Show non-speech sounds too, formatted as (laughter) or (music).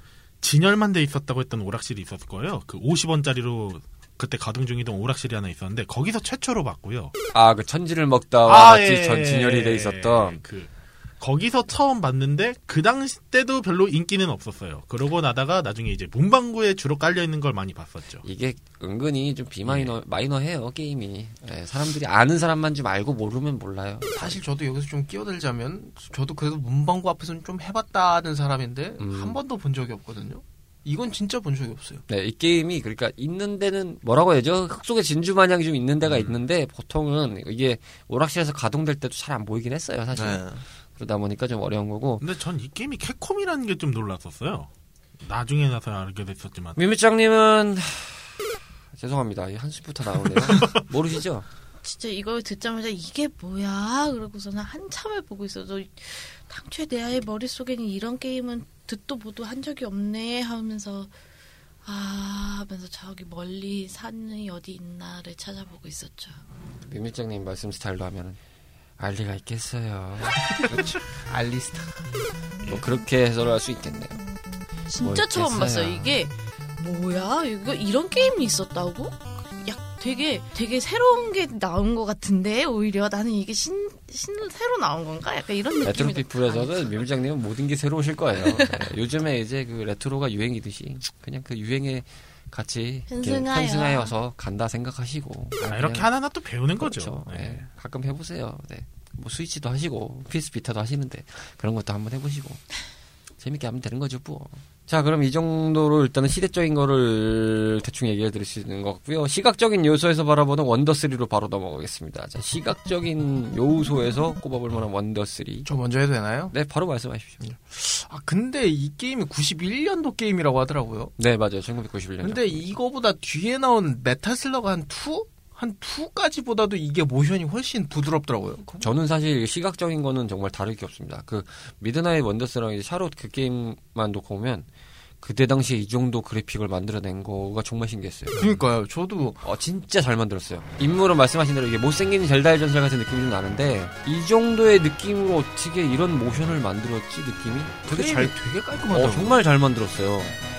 진열만 돼 있었다고 했던 오락실이 있었을 거예요. 그 50원짜리로 그때 가동 중이던 오락실이 하나 있었는데 거기서 최초로 봤고요. 아 그 천지를 먹다와 같이 예, 전 진열이 돼 예, 있었던 그 거기서 처음 봤는데 그 당시 때도 별로 인기는 없었어요. 그러고 나다가 나중에 이제 문방구에 주로 깔려 있는 걸 많이 봤었죠. 이게 은근히 좀 비마이너 예. 마이너해요 게임이 예, 사람들이 아는 사람만 좀 알고 모르면 몰라요. 사실 저도 여기서 좀 끼어들자면 저도 그래도 문방구 앞에서는 좀 해봤다는 사람인데 음. 한 번도 본 적이 없거든요. 이건 진짜 본 적이 없어요. 네, 이 게임이 그러니까 있는 데는 뭐라고 해야죠? 흙 속에 진주 마냥이 좀 있는 데가 음. 있는데 보통은 이게 오락실에서 가동될 때도 잘 안 보이긴 했어요, 사실. 네. 그러다 보니까 좀 어려운 거고. 근데 전 이 게임이 캡콤이라는 게 좀 놀랐었어요. 나중에 나서 알게 됐었지만 미미짱님은 죄송합니다. 이 한숨부터 나오네요. (laughs) 모르시죠? 진짜 이걸 듣자마자 이게 뭐야? 그러고서는 한참을 보고 있어도 당초에 내 아이 머릿속에는 이런 게임은 듣도 보도 한 적이 없네 하면서 아 하면서 저기 멀리 산이 어디 있나를 찾아보고 있었죠. 민밀장님 말씀 스타일로 하면은 알리가 있겠어요. 알리스타. 뭐 그렇게 해석을 할 수 있겠네요. 진짜 뭐 처음. 봤어요. 이게 뭐야? 이거 이런 게임이 있었다고? 약 되게 되게 새로운 게 나온 것 같은데 오히려 나는 이게 신, 신 새로 나온 건가? 약간 이런 느낌이 레트로 좀 피플에서는 민밀장님은 모든 게 새로우실 거예요. 네, 요즘에 이제 그 레트로가 유행이듯이 그냥 그 유행에 같이 현승하여. 현승하여서 간다 생각하시고 아, 이렇게 하나하나 또 배우는 그렇죠. 거죠. 네. 네. 가끔 해보세요. 네. 뭐 스위치도 하시고 PS 비타도 하시는데 그런 것도 한번 해보시고 재밌게 하면 되는 거죠, 뭐. 자, 그럼 이 정도로 일단은 시대적인 거를 대충 얘기해 드릴 수 있는 것 같고요. 시각적인 요소에서 바라보는 원더3로 바로 넘어가겠습니다. 자, 시각적인 요소에서 꼽아볼 만한 원더3. 저 먼저 해도 되나요? 네, 바로 말씀하십시오. 아 근데 이 게임이 91년도 게임이라고 하더라고요. 네, 맞아요. 1991년. 근데 이거보다 뒤에 나온 메탈 슬러그 한 2? 한 2까지보다도 이게 모션이 훨씬 부드럽더라고요. 저는 사실 시각적인 거는 정말 다를 게 없습니다. 그 미드나잇 원더스랑 이제 샤롯 그 게임만 놓고 보면 그때 당시에 이 정도 그래픽을 만들어낸 거가 정말 신기했어요. 그러니까요. 저도 어, 진짜 잘 만들었어요. 인물은 말씀하신 대로 이게 못생긴 젤다의 전설 같은 느낌이 좀 나는데 이 정도의 느낌으로 어떻게 이런 모션을 만들었지 느낌이 되게 잘 되게 어, 깔끔하더라고요. 정말 잘 만들었어요.